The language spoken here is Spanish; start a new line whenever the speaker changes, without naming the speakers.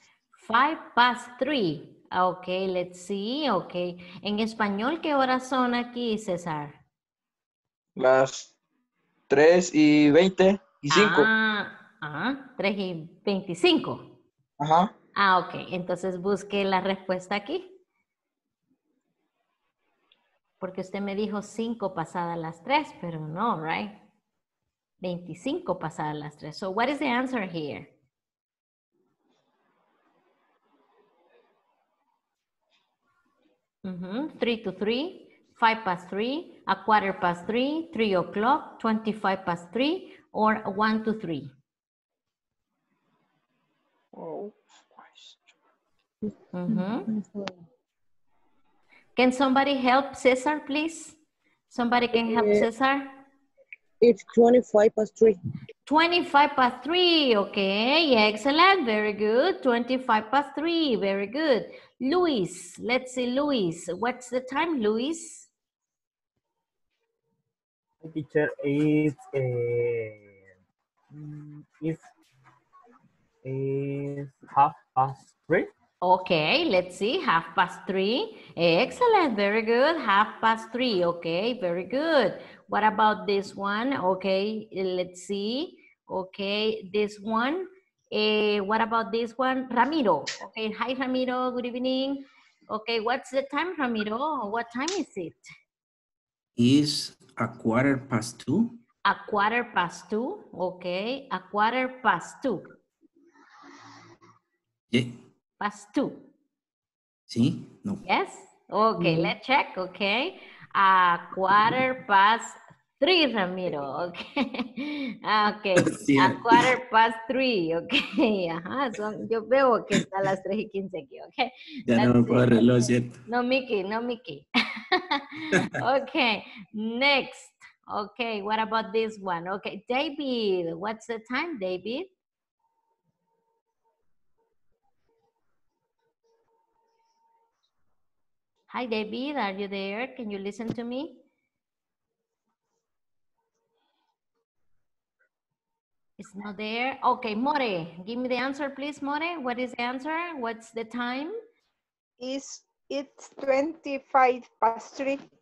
Five past three. Okay, let's see. Okay. En español, ¿qué horas son aquí, César?
Las tres y veinte y cinco.
Ah, ah, 3 y 25.
Ajá.
Ah, ok. Entonces busque la respuesta aquí. Porque usted me dijo 5 pasadas las 3, pero no, right? 25 pasadas las 3. So what is the answer here? Mhm, 3 to 3, 5 past 3, a quarter past 3, 3 o'clock, 25 past 3, or 1 to 3. Mhm. Can somebody help Cesar, please? Somebody can help
Eh,
Cesar?
It's 25 past three.
25 past 3, okay, excellent, very good. 25 past 3, very good. Luis, let's see, Luis, what's the time, Luis?
teacher is uh, mm, is is half past three.
Okay, let's see, half past 3, excellent, very good. Half past 3, okay, very good. What about this one? Okay, let's see. Okay, this one. Eh, what about this one? Ramiro. Okay, hi Ramiro, good evening. Okay, what's the time, Ramiro? What time is it?
is a quarter past two.
A quarter past two. Okay, a quarter past two.
Yeah.
Past two.
Sí, no.
Yes. Okay, let's check. Okay, a quarter past three, Ramiro. Okay, okay.
Sí,
A quarter past three. Okay. Ajá. Son, yo veo que está a las 3 y 15 aquí. Okay.
ya no me puedo
see.
reloj, ¿cierto?
No, Mickey, no, Mickey. okay, next. Okay, what about this one? Okay, David, what's the time, David? Hi, David, are you there? Can you listen to me? It's not there. Okay, More, give me the answer, please, More. What is the answer? What's the time?
Is it's 25 past three.